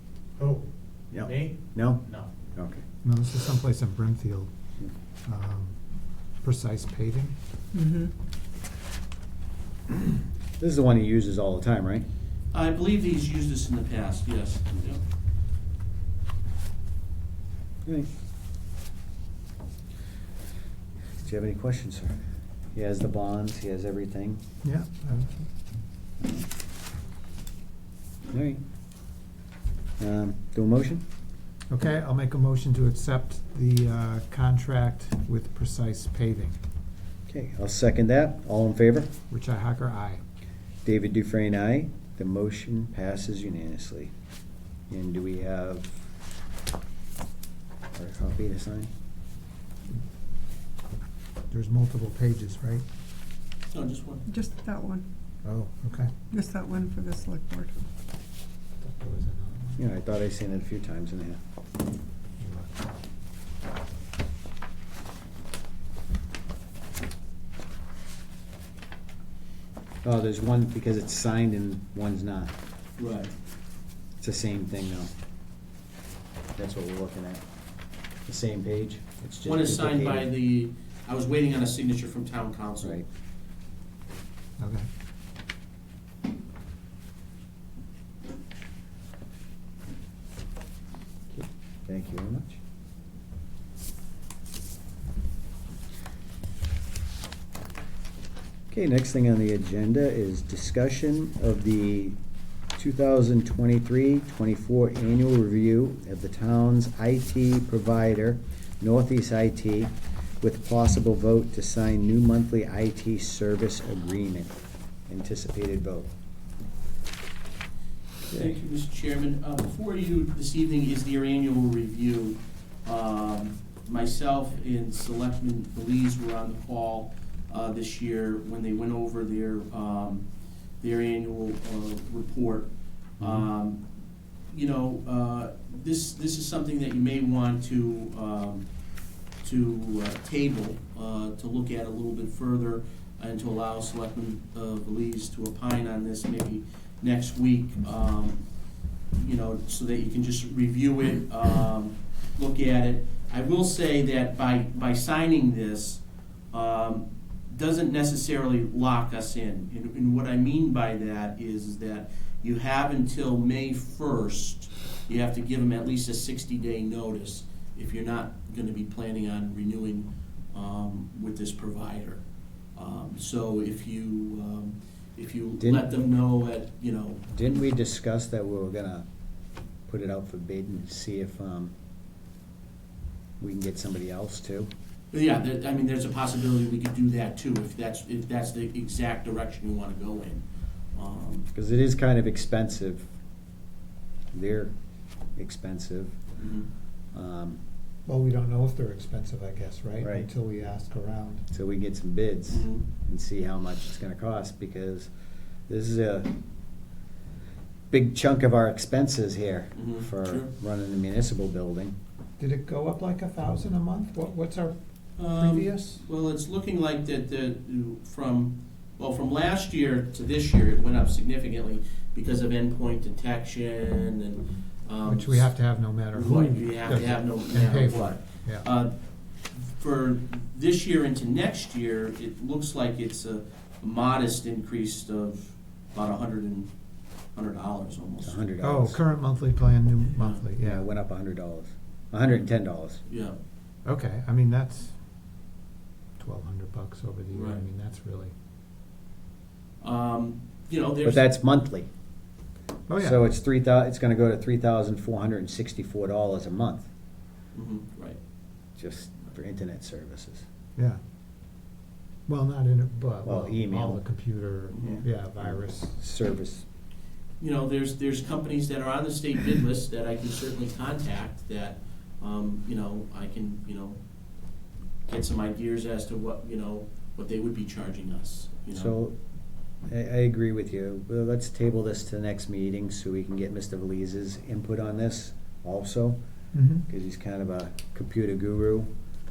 Oh, No. me? No? No. Okay. No, this is someplace in Brimfield, um, precise paving. Mm-hmm. This is the one he uses all the time, right? I believe he's used this in the past, yes. Yep. Right. Do you have any questions, sir? He has the bonds, he has everything. Yeah. um, All right. Um, do a motion? Okay, I'll make a motion to accept the, uh, contract with precise paving. Okay, I'll second that. All in favor? Richi Hacker, aye. David Dufresne, aye. The motion passes unanimously. And do we have our copy to sign? There's multiple pages, right? No, just one. Just that one, Oh, okay. just that one for the select board. Thought there was another Yeah, I thought I seen it a few times in there. one. Oh, there's one because it's signed and one's not. Right. It's the same thing though. That's what we're looking at. The same page. It's just One is signed by duplicated. the, I was waiting on a signature from town council. Right. Okay. Thank you very much. Okay, next thing on the agenda is discussion of the 2023-24 annual review of the town's IT provider, Northeast IT, with possible vote to sign new monthly IT service agreement. Anticipated vote. Thank you, Mr. Chairman. Uh, Before you, this evening is their annual review. Um, Myself and Selectman Belize were on the call uh, this year when they went over their, um, their annual uh, report. Um, You know, uh, this, this is something that you may want to, um, to uh, table, uh, to look at a little bit further and to allow Selectman uh, Belize to opine on this maybe next week, um, you know, so that you can just review it, um, look at it. I will say that by, by signing this, um, doesn't necessarily lock us in. And, and what I mean by that is that you have until May first, you have to give them at least a sixty-day notice if you're not gonna be planning on renewing, um, with this provider. Um, so if you, um, if you Didn't- let them know at, you know, Didn't we discuss that we were gonna put it out for bid and see if, um, we can get somebody else too? Yeah, there, I mean, there's a possibility we could do that too, if that's, if that's the exact direction you wanna go in. Um, Cause it is kind of expensive. They're expensive. mhm. Um, Well, we don't know if they're expensive, I guess, right? Right. Until we ask around. so we get some bids Mhm. and see how much it's gonna cost because this is a big chunk of our expenses here Mhm, for sure. running the municipal building. Did it go up like a thousand a month? What, what's our Um, previous? Well, it's looking like that, the, from, well, from last year to this year, it went up significantly because of endpoint detection and, um. Which we have to have no matter who. Right, you have to have no does it, matter And pay for what. it, yeah. Uh, For this year into next year, it looks like it's a modest increase of about a hundred and, hundred dollars It's almost. a hundred Oh, dollars. current monthly plan, new monthly, Yeah, yeah. it went up a hundred dollars, a hundred and ten dollars. Yeah, Okay, I mean, that's twelve hundred bucks over the year, I Right. mean, that's really, um, you know, there's. But that's monthly. oh, yeah. So it's three thou, it's gonna go to three thousand four hundred and sixty-four dollars a month, Mhm, Right, just for internet services. Yeah. Well, not in, a- but, Well, well, all email. the computer, Yeah. yeah, virus. Service, you know, there's, there's companies that are on the state bid list that I can certainly contact that, um, you know, I can, you know, get some ideas as to what, you know, what they would be charging us, you know. so I, I agree with you. Well, let's table this to the next meeting so we can get Mr. Valise's input on this also, Mm-hmm. because he's kind of a computer guru.